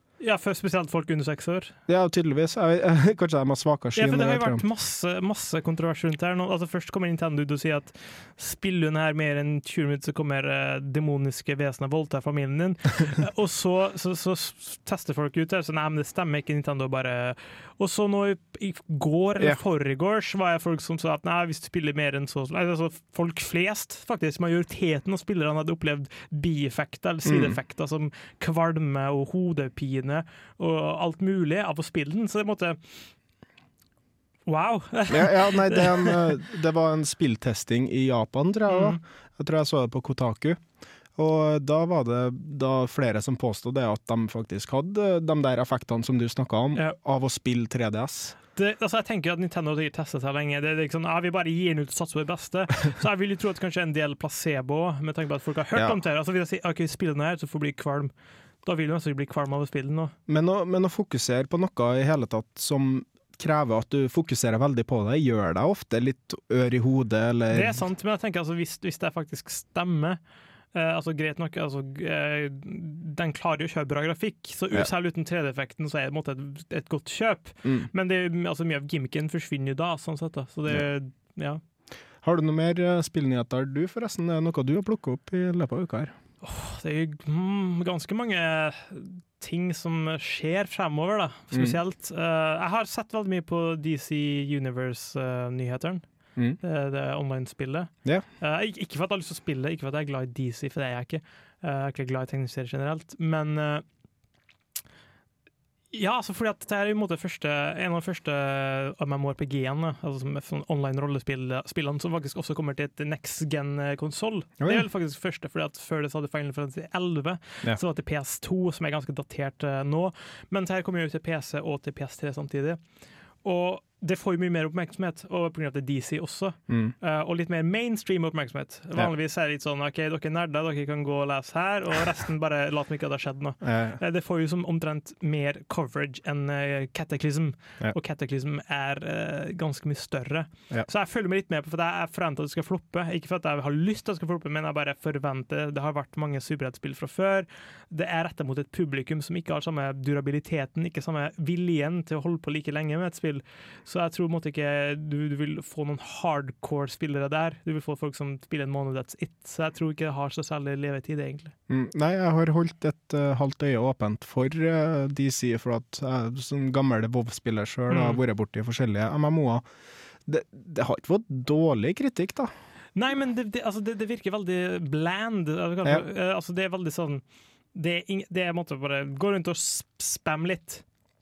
Ja, for spesielt folk under seks år. Ja, tydeligvis. Jeg, kanskje de har svakere Ja, for Det har jo vært masse, masse kontrovers rundt her. nå. Altså, først kommer Nintendo ut og sier at spiller hun her mer enn 20 minutter, så kommer eh, demoniske vesener voldta familien din. Eh, og så, så, så tester folk ut her så nei, men det stemmer ikke. Nintendo bare Og så nå i, i går eller yeah. forgårs var jeg folk som sa at nei, hvis du spiller mer enn så altså, Folk flest, faktisk, majoriteten av spillerne hadde opplevd bieffekter eller Mm. som kvalme og hodepine og alt mulig av å spille den. Så det måtte Wow! Ja, ja, nei, det, en, uh, det var en spilltesting i Japan, tror jeg. Mm. Jeg tror jeg så det på Kotaku. Og da var det da flere som påstod det at de faktisk hadde de der effektene som du snakka om, Ja. av å spille 3DS. Det, altså jeg tenker at Nintendo har testet seg lenge. Det, det er sånn, ja, Vi bare gir den ut og satser på det beste. Så jeg vil jo tro at kanskje en del placebo, med tanke på at folk har hørt Ja. om det. Altså Hvis jeg sier ok, spill den her, så får det bli kvalm. Da vil du nesten bli kvalm av å spille den. Men men å fokusere på noe i hele tatt som krever at du fokuserer veldig på det, gjør deg ofte litt ør i hodet, eller Det er sant, men jeg tenker altså hvis, hvis det faktisk stemmer eh, altså Greit nok, altså, eh, den klarer jo å kjøre bra grafikk, så Ja. selv uten 3D-effekten så er det måte et, et godt kjøp. Mm. Men det, altså, mye av gimmicken forsvinner jo da, sånn sett. da. Så det, ja. Har du noe mer eh, spillnyheter du, forresten? Er det noe du har plukka opp i løpet av uka her? Det er mm, ganske mange ting som skjer fremover, da, Mm. spesielt. Eh, jeg har sett veldig mye på DC Universe-nyhetene. Mm. det, det online-spillet. Yeah. Uh, ikke, for at jeg har lyst til å spille, ikke for at jeg er glad i DC, for det er jeg ikke. Eh, jeg er ikke glad i tegneserier generelt. Men eh, ja, altså fordi at det er en måte første, en av de første MMORPG-ene, altså som sånn online rollespillene, som faktisk også kommer til et next gen-konsoll. Det er vel faktisk første, fordi at før det så hadde Final Fantasy 11, Ja. så var det til PS2, som er ganske datert eh, nå. Men det her kommer jo til PC og til PS3 samtidig. Og det får jo mye mer oppmerksomhet, og av at det er DC også. Mm. Uh, og litt mer mainstream oppmerksomhet. Vanligvis er det litt sånn OK, dere er nerder, dere kan gå og lese her, og resten bare lat som ikke det har skjedd noe. Eh, Det får jo som omtrent mer coverage enn uh, Cataclysm, yeah. og Cataclysm er ganske mye større. Yeah. Så jeg følger meg litt med på for jeg forventer at det skal floppe. Ikke for at jeg har lyst til at det skal floppe, men jeg bare forventer Det har vært mange superheltspill fra før. Det er retta mot et publikum som ikke har samme durabiliteten, ikke samme viljen til å holde på like lenge med et spill. Så jeg tror måtte ikke du, du vil få noen hardcore spillere der. Du vil få folk som spiller en måned, that's it. Så jeg tror ikke det har så særlig levetid, egentlig. Mm, Nei, jeg har holdt et uh, halvt øye åpent for uh, DC, for at jeg som gammel WoW-spiller sjøl har Mm. vært borti forskjellige MMO-er. Det, det har ikke fått dårlig kritikk, da. Nei, men det, det, altså, det, det virker veldig bland. Altså, kanskje, eh, altså, det er veldig sånn Det er, ing, det er en måte bare gå rundt og spamme litt.